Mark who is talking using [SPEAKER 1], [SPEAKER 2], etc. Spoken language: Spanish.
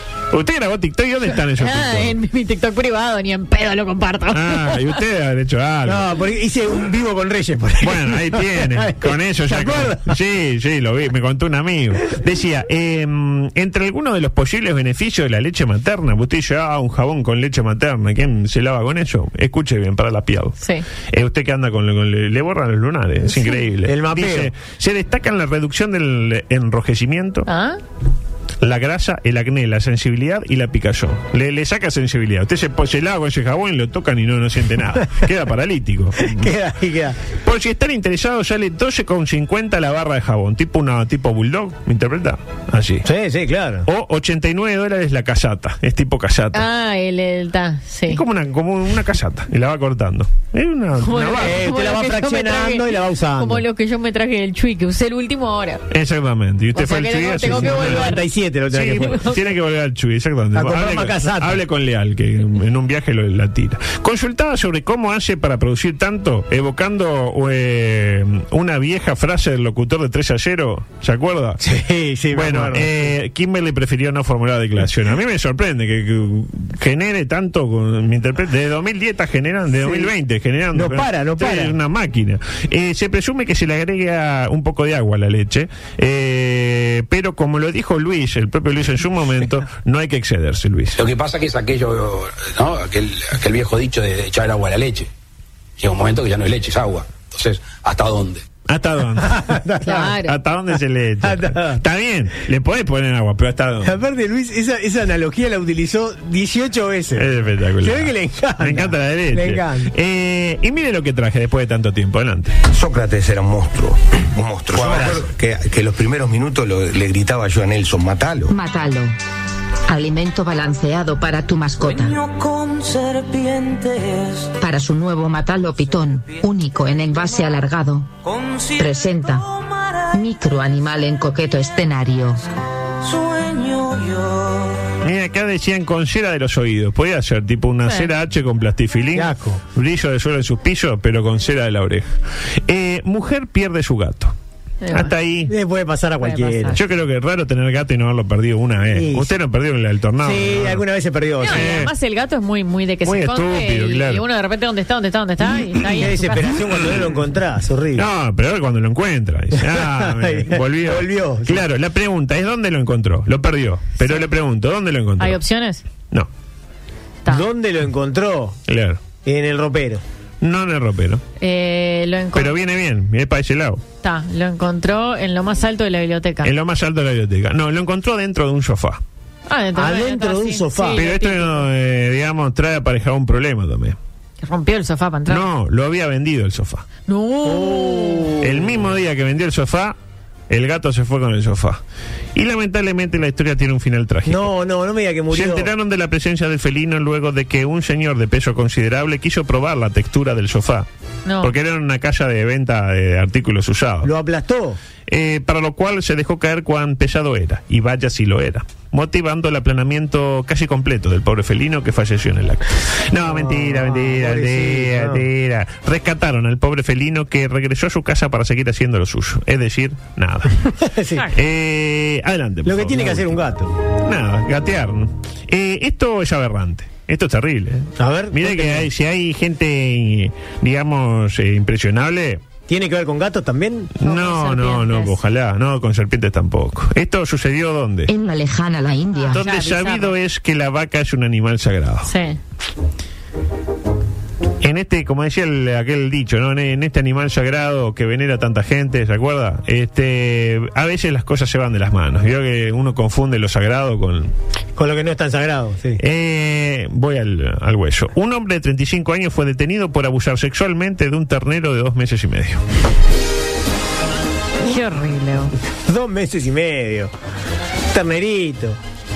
[SPEAKER 1] Usted grabó TikTok y ¿dónde están esos
[SPEAKER 2] Ah,
[SPEAKER 1] TikTok?
[SPEAKER 2] en mi TikTok privado, ni en pedo lo comparto.
[SPEAKER 1] Ah, y usted ha hecho algo.
[SPEAKER 3] no, porque hice un vivo con Reyes, por ejemplo.
[SPEAKER 1] Bueno, ahí tiene. Con eso
[SPEAKER 3] ¿Se
[SPEAKER 1] ya.
[SPEAKER 3] acuerda?
[SPEAKER 1] Sí, sí, lo vi. Me contó un amigo. Decía, eh, entre algunos de los posibles beneficios de la leche materna, usted dice, ah, un jabón con leche materna, ¿quién se lava con eso? Escuche bien, para la piel.
[SPEAKER 2] Sí.
[SPEAKER 1] Eh, usted que anda con, con- le, le borran los lunares, es increíble.
[SPEAKER 3] El mapeo.
[SPEAKER 1] Dice, se destaca en la reducción del enrojecimiento,
[SPEAKER 2] ¿Ah?
[SPEAKER 1] la grasa, el acné, la sensibilidad y la picazón. Le, le saca sensibilidad. Usted se, po- se lava con ese jabón, lo tocan y no, no siente nada. Queda paralítico.
[SPEAKER 3] Queda ahí, queda.
[SPEAKER 1] Por si están interesados, sale 12,50 la barra de jabón. Tipo una tipo bulldog, ¿me interpreta? Así.
[SPEAKER 3] Sí, sí, claro.
[SPEAKER 1] O 89 dólares la casata. Es tipo casata.
[SPEAKER 2] Ah, el, el ta, sí.
[SPEAKER 1] Es como una, como una casata. Y la va cortando. Es una,
[SPEAKER 2] Como
[SPEAKER 1] una
[SPEAKER 2] lo
[SPEAKER 1] barra.
[SPEAKER 2] que-
[SPEAKER 3] Eh,
[SPEAKER 2] como
[SPEAKER 3] usted la
[SPEAKER 2] lo
[SPEAKER 3] va
[SPEAKER 2] que yo me
[SPEAKER 3] fraccionando
[SPEAKER 2] traje-
[SPEAKER 3] y la va usando.
[SPEAKER 2] Como lo que yo me traje del chui, que usé el último ahora.
[SPEAKER 1] Exactamente. Y usted
[SPEAKER 2] O sea
[SPEAKER 1] fue
[SPEAKER 2] que
[SPEAKER 1] el
[SPEAKER 2] tengo- tengo
[SPEAKER 1] chico, sí,
[SPEAKER 2] que
[SPEAKER 1] sí,
[SPEAKER 2] volver.
[SPEAKER 1] sí.
[SPEAKER 3] 97 Olvídate lo otra
[SPEAKER 1] Sí,
[SPEAKER 3] que fue.
[SPEAKER 1] tiene que volver al Chuy, exactamente.
[SPEAKER 3] A comprar
[SPEAKER 1] Hable con,
[SPEAKER 3] macasata.
[SPEAKER 1] hable con Leal, que en un viaje lo, la tira. Consultada sobre cómo hace para producir tanto, evocando eh, una vieja frase del locutor de 3 a 0, ¿se acuerda?
[SPEAKER 3] Sí, sí, me
[SPEAKER 1] Bueno,
[SPEAKER 3] acuerdo.
[SPEAKER 1] eh, Kimberly prefirió no formular declaración. A mí me sorprende que, que genere tanto, con- me interprete, de 2010 está generando, de
[SPEAKER 3] Sí.
[SPEAKER 1] 2020 generando.
[SPEAKER 3] No para, no
[SPEAKER 1] Usted
[SPEAKER 3] para.
[SPEAKER 1] es una máquina. Eh, se presume que se le agrega un poco de agua a la leche, eh, pero como lo dijo Luis, el propio Luis en su momento, no hay que excederse, Luis.
[SPEAKER 4] Lo que pasa que es aquello, ¿no? Aquel, aquel viejo dicho de echar agua a la leche. Llega un momento que ya no es leche, es agua. Entonces, ¿hasta dónde?
[SPEAKER 1] ¿Hasta dónde?
[SPEAKER 2] Claro.
[SPEAKER 1] ¿Hasta dónde se le echa? Está bien, le podés poner agua, pero ¿hasta dónde?
[SPEAKER 3] Aparte, Luis, esa, esa analogía la utilizó 18 veces.
[SPEAKER 1] Es espectacular.
[SPEAKER 3] Se ve que le encanta.
[SPEAKER 1] Me encanta la derecha.
[SPEAKER 3] Le encanta.
[SPEAKER 1] Eh, y mire lo que traje después de tanto tiempo. Adelante.
[SPEAKER 5] Sócrates era un monstruo, un monstruo. Yo me acuerdo que, que los primeros minutos lo- le gritaba yo a Nelson, matalo.
[SPEAKER 6] Mátalo. Alimento balanceado para tu mascota.
[SPEAKER 7] Con serpientes,
[SPEAKER 6] Para su nuevo Matalo Pitón, único en envase alargado.
[SPEAKER 7] con
[SPEAKER 6] Presenta. Microanimal en coqueto escenario.
[SPEAKER 7] sueño yo.
[SPEAKER 1] Mira, acá decían con cera de los oídos. Podía ser tipo una
[SPEAKER 7] Bueno.
[SPEAKER 1] cera H con plastifilín, brillo de suelo en sus pisos, pero con cera de la oreja. Eh, mujer pierde su gato. Hasta ahí.
[SPEAKER 3] puede pasar a cualquiera.
[SPEAKER 1] Yo creo que es raro tener gato y no haberlo perdido una vez.
[SPEAKER 3] Sí,
[SPEAKER 1] Usted no perdió el, el tornado.
[SPEAKER 3] Sí,
[SPEAKER 1] ¿no?
[SPEAKER 3] alguna vez se perdió.
[SPEAKER 2] No,
[SPEAKER 3] sí.
[SPEAKER 2] y además el gato es muy, muy de que
[SPEAKER 1] Muy
[SPEAKER 2] se esconde
[SPEAKER 1] estúpido,
[SPEAKER 2] y,
[SPEAKER 1] claro.
[SPEAKER 2] y uno de repente dónde está, dónde está, dónde está y está ahí
[SPEAKER 3] Qué
[SPEAKER 2] en su casa.
[SPEAKER 3] desesperación cuando no lo encontrás, horrible.
[SPEAKER 1] No, pero cuando lo encuentra. dice, ah, mira, volvió.
[SPEAKER 3] Volvió, sí.
[SPEAKER 1] Claro, la pregunta es dónde lo encontró. Lo perdió. Pero le pregunto, ¿dónde lo encontró?
[SPEAKER 2] ¿Hay opciones?
[SPEAKER 1] No,
[SPEAKER 3] ¿Dónde lo encontró?
[SPEAKER 1] claro.
[SPEAKER 3] En el ropero.
[SPEAKER 1] No en el ropero.
[SPEAKER 2] Eh, lo, encon-
[SPEAKER 1] Pero viene bien, es para ese lado.
[SPEAKER 2] está, lo encontró en lo más alto de la biblioteca.
[SPEAKER 1] En lo más alto de la biblioteca. No, lo encontró dentro de un sofá.
[SPEAKER 2] Ah, dentro-
[SPEAKER 3] Adentro
[SPEAKER 2] dentro,
[SPEAKER 3] de un
[SPEAKER 2] sí,
[SPEAKER 3] sofá.
[SPEAKER 2] sí,
[SPEAKER 1] Pero esto, eh, digamos, trae aparejado un problema también.
[SPEAKER 2] que rompió el sofá para entrar.
[SPEAKER 1] No, Oh, lo había vendido el sofá.
[SPEAKER 2] No.
[SPEAKER 1] El mismo
[SPEAKER 3] Oh.
[SPEAKER 1] día que vendió el sofá, el gato se fue con el sofá. Y lamentablemente la historia tiene un final trágico.
[SPEAKER 3] No, no, no me diga que
[SPEAKER 1] Se
[SPEAKER 3] murió.
[SPEAKER 1] enteraron de la presencia del felino luego de que un señor de peso considerable quiso probar la textura del sofá.
[SPEAKER 3] No.
[SPEAKER 1] Porque era una casa de venta de artículos usados.
[SPEAKER 3] Lo aplastó.
[SPEAKER 1] Eh, para lo cual se dejó caer cuán pesado era, y vaya si lo era, motivando el aplanamiento casi completo del pobre felino que falleció en el acto. No, mentira, mentira, mentira,
[SPEAKER 3] pobrecito.
[SPEAKER 1] mentira. Rescataron al pobre felino que regresó a su casa para seguir haciendo lo suyo, es decir, nada.
[SPEAKER 3] Sí.
[SPEAKER 1] Eh, adelante. por
[SPEAKER 3] Lo que
[SPEAKER 1] favor,
[SPEAKER 3] tiene que
[SPEAKER 1] la
[SPEAKER 3] hacer un
[SPEAKER 1] última.
[SPEAKER 3] gato.
[SPEAKER 1] Nada, gatear. ¿no? Eh, esto es aberrante. Esto es terrible.
[SPEAKER 3] A ver.
[SPEAKER 1] Mire que hay- si hay gente, eh, digamos, eh, impresionable,
[SPEAKER 3] ¿Tiene que ver con gatos también?
[SPEAKER 1] no, no, no, ojalá. No, con serpientes tampoco. ¿Esto sucedió dónde?
[SPEAKER 6] En la lejana la India.
[SPEAKER 1] Donde sabido es que la vaca es un animal sagrado.
[SPEAKER 2] Sí.
[SPEAKER 1] En este, como decía el- aquel dicho, ¿no? En, en este animal sagrado que venera tanta gente, ¿se acuerda? Este, a veces las cosas se van de las manos. Yo que uno confunde lo sagrado con...
[SPEAKER 3] Con lo que no es tan sagrado, sí.
[SPEAKER 1] Eh, voy al, al hueso. Un hombre de 35 años fue detenido por abusar sexualmente de un ternero de dos meses y medio.
[SPEAKER 2] Qué horrible. vos.
[SPEAKER 3] Dos meses y medio. Ternerito.